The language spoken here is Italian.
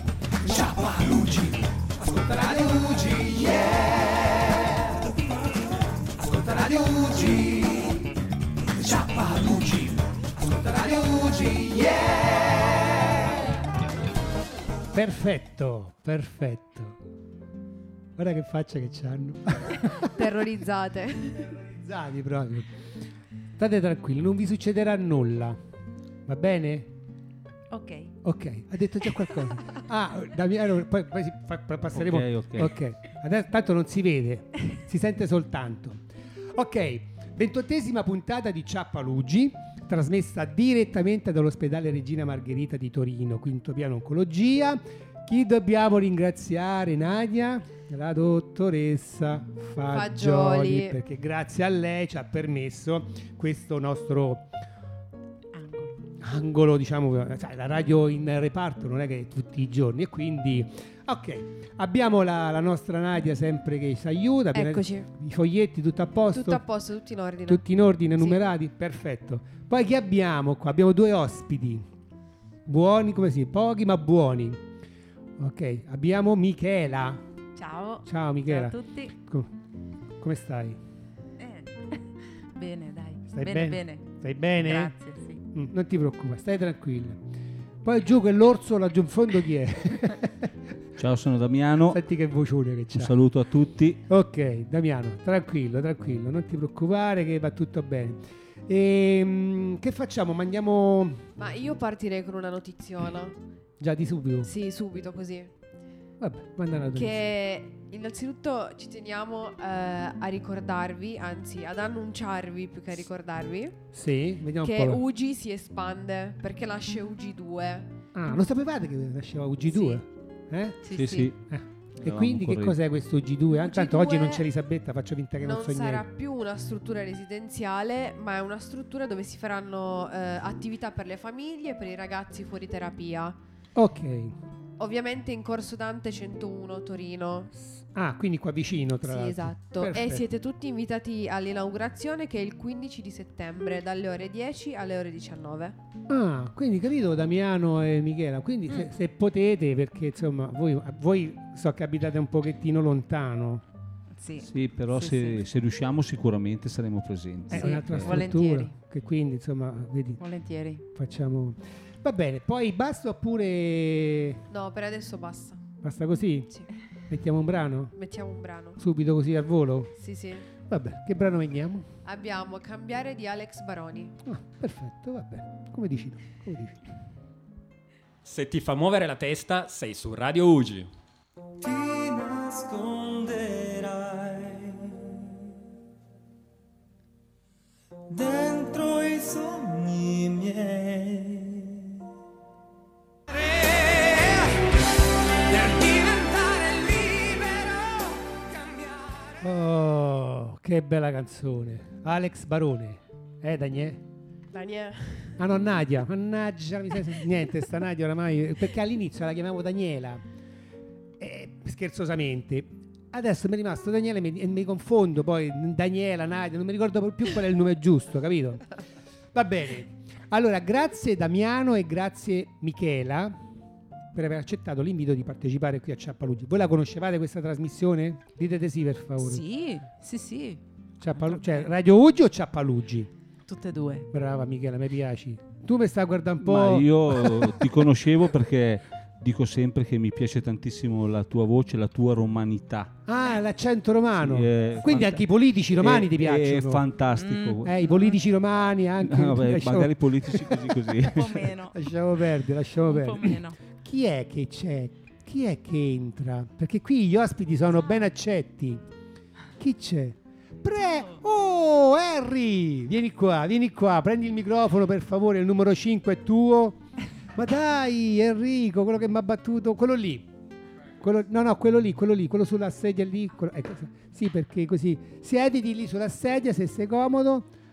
Ciao a UG. Ascolta Radio UG, yeah. Ascolta Radio UG. Ciao a UG. Ascolta Radio UG, yeah. Perfetto, perfetto. Guarda che faccia che c'hanno. Terrorizzate. Terrorizzati proprio. State tranquilli, non vi succederà nulla. Va bene? ok. Ok, ha detto già qualcosa. Ah, Damiano, poi, poi si- fa- pa- passeremo. Ok, ok. Adesso tanto non si vede, si sente soltanto. Ok, ventottesima puntata di Ciappalugi, trasmessa direttamente dall'ospedale Regina Margherita di Torino, quinto piano oncologia. Chi dobbiamo ringraziare, Nadia? La dottoressa Fagioli, Fagioli. perché grazie a lei ci ha permesso questo nostro Angolo. angolo, diciamo, sai, la radio in reparto non è che è tutti i giorni e quindi ok, abbiamo la, la nostra Nadia sempre che ci aiuta, abbiamo Eccoci. i foglietti tutto a posto, Tutto a posto, tutti in ordine. tutti in ordine, Sì. numerati, perfetto. Poi chi abbiamo qua? Abbiamo due ospiti, buoni come si, pochi ma buoni. Ok, abbiamo Michela. Ciao. Ciao Michela, Ciao a tutti. Co- come stai? Eh, Bene, dai. Stai bene? bene, bene. Stai bene? Grazie, sì. Mm, non ti preoccupare, stai tranquilla. Poi giù che l'orso laggiù in fondo chi è? Ciao, sono Damiano. Senti che vocione che Un c'ha. saluto a tutti. Ok, Damiano, tranquillo, tranquillo, non ti preoccupare che va tutto bene. Ehm, che facciamo? Mandiamo Ma io partirei con una notiziola. già di subito. Sì, subito così. Vabbè, manda la notizia. Che innanzitutto ci teniamo eh, a ricordarvi, anzi ad annunciarvi più che a ricordarvi, Sì, vediamo che un po'. UG si espande perché nasce UG2. ah, lo sapevate che nasceva UG2? Eh? Sì, sì, sì. E Eravamo quindi che corretti. cos'è questo UG2? Ah, Tanto oggi UG2 non c'è Elisabetta, faccio finta che non, Non so sarà niente. più una struttura residenziale, ma è una struttura dove si faranno eh, attività per le famiglie e per i ragazzi fuori terapia. Ok. Ovviamente in corso Dante 101 Torino. Ah, quindi qua vicino tra Sì, l'altro. esatto. Perfetto. E siete tutti invitati all'inaugurazione che è il 15 di settembre, dalle ore 10 alle ore 19. Ah, quindi capito Damiano e Michela, quindi Mm. se, se potete, perché insomma voi, voi so che abitate un pochettino lontano, Sì. Sì, però Sì, se, sì. Eh, se riusciamo sicuramente saremo presenti. Eh, è Sì, un'altra struttura, volentieri. che quindi insomma, vedi, Volentieri. facciamo... Va bene, poi basta oppure... No, per adesso basta. Basta così? Sì. Mettiamo un brano? Mettiamo un brano. Subito così al volo? Sì, sì. Vabbè, che brano veniamo? Abbiamo Cambiare di Alex Baroni. Ah, perfetto, vabbè, come dici tu, come dici tu. Se ti fa muovere la testa, sei su Radio Ugi. Ti nasconderai dentro i sogni miei. Per diventare libero, cambiare. Oh, che bella canzone. Alex Barone, eh Daniele? Daniele. Ah no, Nadia, mannaggia, mi sa- niente, sta Nadia oramai, perché all'inizio la chiamavo Daniela, eh, scherzosamente, adesso mi è rimasto Daniele e mi, e mi confondo poi, Daniela, Nadia, non mi ricordo più qual è il nome giusto, capito? Va bene, allora grazie Damiano e grazie Michela per aver accettato l'invito di partecipare qui a Ciappalugi. Voi la conoscevate questa trasmissione? Ditete sì per favore. Sì, sì, sì. Ciappalu- cioè, Radio Uggi o Ciappalugi? Tutte e due. Brava Michela, mi piaci. Tu mi stai guardando un po'... Boh. Ma io ti conoscevo perché dico sempre che mi piace tantissimo la tua voce, la tua romanità. Ah, l'accento romano. Sì, è Quindi fanta- anche i politici romani È- ti È piacciono. fantastico. Mm. eh, i politici romani anche. No, vabbè, Lasciamo- magari politici così così. Un po' meno. Lasciamo perdere, lasciamo Un po' perdere. meno. Chi è che c'è? Chi è che entra? Perché qui gli ospiti sono ben accetti. Chi c'è? Pre- oh, Harry! Vieni qua, vieni qua, prendi il microfono per favore, il numero 5 è tuo. Ma dai, Enrico, quello che mi ha battuto, quello lì. Quello- no, no, quello lì, quello lì, quello sulla sedia lì. quello- ecco, sì, perché così. Siediti lì sulla sedia se sei comodo.